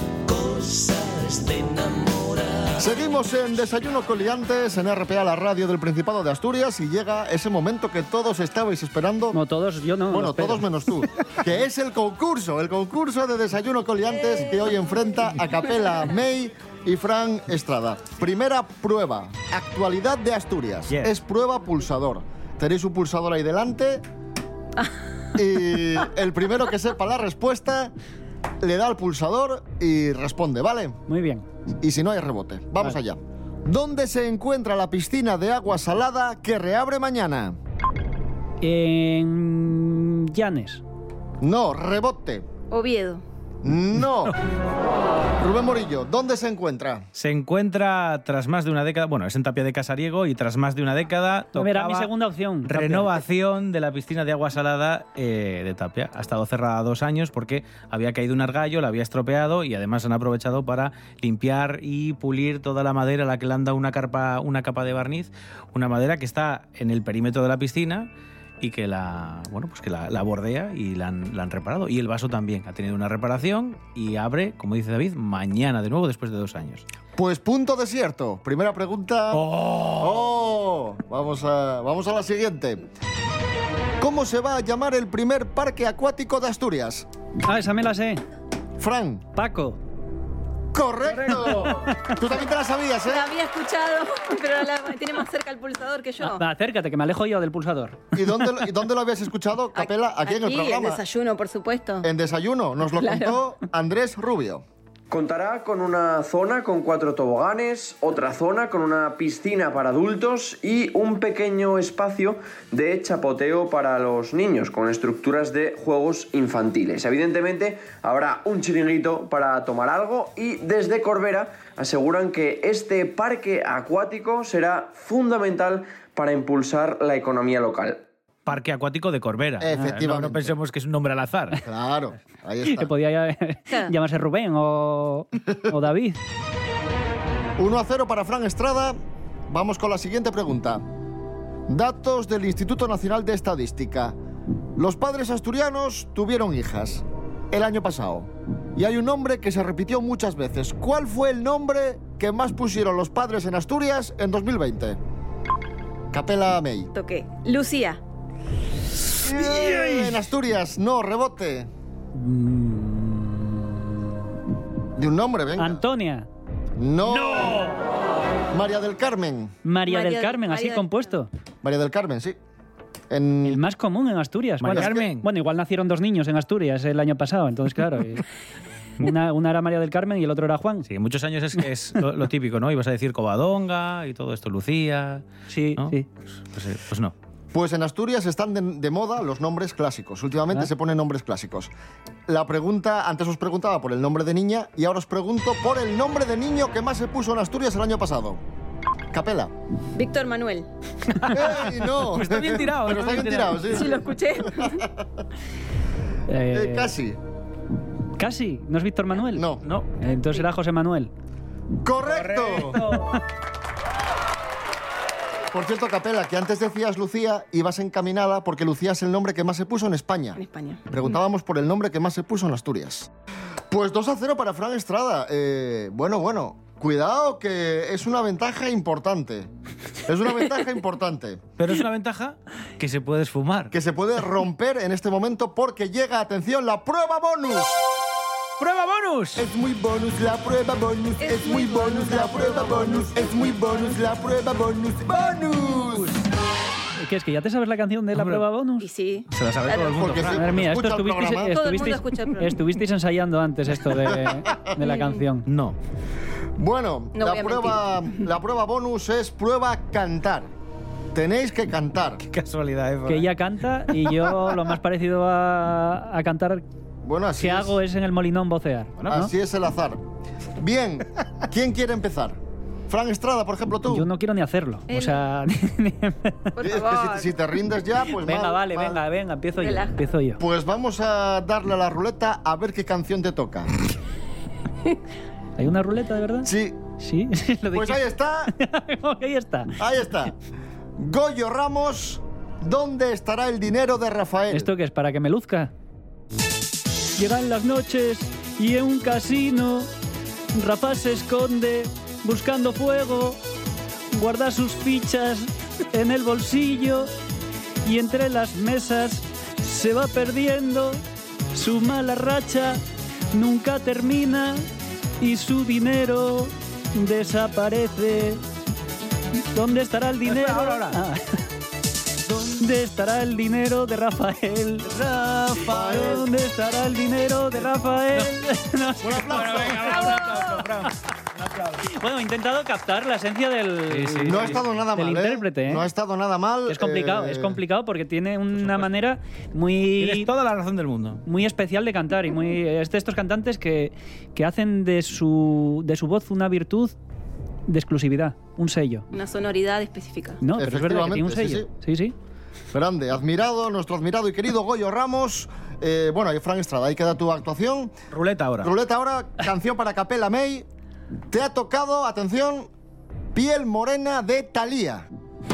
bla. Cosas de enamorar. Seguimos en Desayuno con Liantes en RPA, la radio del Principado de Asturias, y llega ese momento que todos estabais esperando. No todos, yo no. bueno, lo espero. todos menos tú, que es el concurso, el concurso de Desayuno con Liantes que hoy enfrenta a Capela May y Fran Estrada. Primera prueba, actualidad de Asturias. Yes. Es prueba pulsador. Tenéis un pulsador ahí delante y el primero que sepa la respuesta le da al pulsador y responde, ¿vale? Muy bien. Y si no hay rebote, vamos Vale. allá. ¿Dónde se encuentra la piscina de agua salada que reabre mañana? En Llanes. No, rebote. Oviedo. No. Rubén Morillo, ¿dónde se encuentra? Se encuentra tras más de una década, bueno, es en Tapia de Casariego y tras más de una década tocaba Mira, mi segunda opción. renovación de la piscina de agua salada eh, de Tapia. Ha estado cerrada dos años porque había caído un argallo, la había estropeado y además han aprovechado para limpiar y pulir toda la madera a la que le han dado una, carpa, una capa de barniz, una madera que está en el perímetro de la piscina y que la bueno pues que la, la bordea y la han, la han reparado y el vaso también ha tenido una reparación y abre como dice David mañana de nuevo después de dos años Pues punto desierto. Primera pregunta. Oh. Vamos, a, vamos a la siguiente. ¿Cómo se va a llamar el primer parque acuático de Asturias? Ah, esa me la sé. Fran. Paco. Correcto. Tú también te la sabías, ¿eh? La había escuchado, pero la, tiene más cerca el pulsador que yo. Va, acércate, que me alejo yo del pulsador. ¿Y dónde, lo- y dónde lo habías escuchado, Capela? Aquí, en el programa. desayuno, por supuesto. En desayuno. Nos lo contó Andrés Rubio. Contará con una zona con cuatro toboganes, otra zona con una piscina para adultos y un pequeño espacio de chapoteo para los niños con estructuras de juegos infantiles. Evidentemente habrá un chiringuito para tomar algo y desde Corbera aseguran que este parque acuático será fundamental para impulsar la economía local. Parque Acuático de Corbera. Efectivamente. No, no pensemos que es un nombre al azar. Claro, ahí Que está. podía ya- llamarse Rubén o, o David. 1 a 0 para Fran Estrada. Vamos con la siguiente pregunta. Datos del Instituto Nacional de Estadística. Los padres asturianos tuvieron hijas el año pasado. Y hay un nombre que se repitió muchas veces. ¿Cuál fue el nombre que más pusieron los padres en Asturias en 2020? Capela May. Toqué. Lucía. En Asturias, no, rebote. De un nombre, venga. Antonia. no. María del Carmen. María, María- del Carmen, así María del compuesto. María del Carmen, sí. En- El más común en Asturias. María Bueno, Carmen. Bueno, igual nacieron dos niños en Asturias el año pasado, entonces claro. eh, Una, una era María del Carmen y el otro era Juan. Sí, en muchos años es, es lo, lo típico, ¿no? Ibas a decir Covadonga y todo esto, Lucía. Sí, ¿no? sí. Pues, pues, eh, pues no. Pues en Asturias están de, de moda los nombres clásicos. Últimamente se ponen nombres clásicos. La pregunta, antes os preguntaba por el nombre de niña y ahora os pregunto por el nombre de niño que más se puso en Asturias el año pasado. Capela. Víctor Manuel. ¡Ey, no! está bien tirado, Pero está está bien bien tirado, sí. Sí, lo escuché. Eh, Eh, casi. Casi, ¿no es Víctor Manuel? No. No. Entonces era José Manuel. ¡Correcto! Por cierto, Capela, que antes decías Lucía, ibas encaminada porque Lucía es el nombre que más se puso en España. En España. Preguntábamos por el nombre que más se puso en Asturias. Pues 2 a 0 para Fran Estrada. Eh, bueno, bueno, cuidado que es una ventaja importante. Es una ventaja importante Pero es una ventaja que se puede esfumar. que se puede romper en este momento porque llega, atención, la prueba bonus. ¡Prueba bonus! Es muy bonus la prueba bonus, es, muy bonus la prueba bonus, es muy bonus la prueba bonus, bonus. ¿Qué es que ya te sabes la canción de la Hombre. prueba bonus? Y sí. Se la sabe todo el mundo. Porque Fran. sí. Madre mía, esto Escucha el estuvisteis, programa. Todo el mundo estuvisteis- escucha el programa. estuvisteis ensayando antes esto de, de la canción. No. Bueno, No voy la, a prueba, la prueba bonus es prueba cantar. Tenéis que cantar. Casualidad, ¿eh? Fran? Que ella canta y yo lo más parecido a, a cantar Bueno, así que es. hago es en el molinón vocear. ¿no? Así es el azar. Bien, ¿quién quiere empezar? Fran Estrada, por ejemplo, tú. Yo no quiero ni hacerlo. O Él- sea, Por Es que favor. si, si te rindes ya, pues venga, mal, vale, mal. venga, venga, empiezo yo. Relaja. Empiezo yo. Pues vamos a darle a la ruleta a ver qué canción te toca. ¿Hay una ruleta de verdad? Sí. Sí, lo Pues ahí dije. está, ahí está. ahí está. Goyo Ramos, ¿dónde estará el dinero de Rafael? ¿Esto qué es? ¿Para que me luzca? Llegan las noches y en un casino Rafa se esconde buscando fuego, guarda sus fichas en el bolsillo y entre las mesas se va perdiendo su mala racha, nunca termina y su dinero desaparece. ¿Dónde estará el dinero? Espera, ahora, ahora. Ah. ¿Dónde estará el dinero de Rafael? Rafael. ¿Dónde estará el dinero de Rafael? No. Un aplauso. Venga, va, un aplauso, Fran. Bueno, he intentado captar la esencia del. no ha estado nada del mal, ¿eh? intérprete, ¿eh? No ha estado nada mal. Es complicado, eh, es complicado porque tiene una manera muy. Tienes toda la razón del mundo. muy especial de cantar y muy es de estos cantantes que, que hacen de su de su voz una virtud de exclusividad, un sello. Una sonoridad específica. No, pero es verdad que tiene un Efectivamente, sello. Sí, sí. Grande, admirado, nuestro admirado y querido Goyo Ramos. Eh, bueno, y Fran Estrada, ahí queda tu actuación. Ruleta ahora. Ruleta ahora, canción para Capela May. Te ha tocado, atención, Piel Morena de Thalía.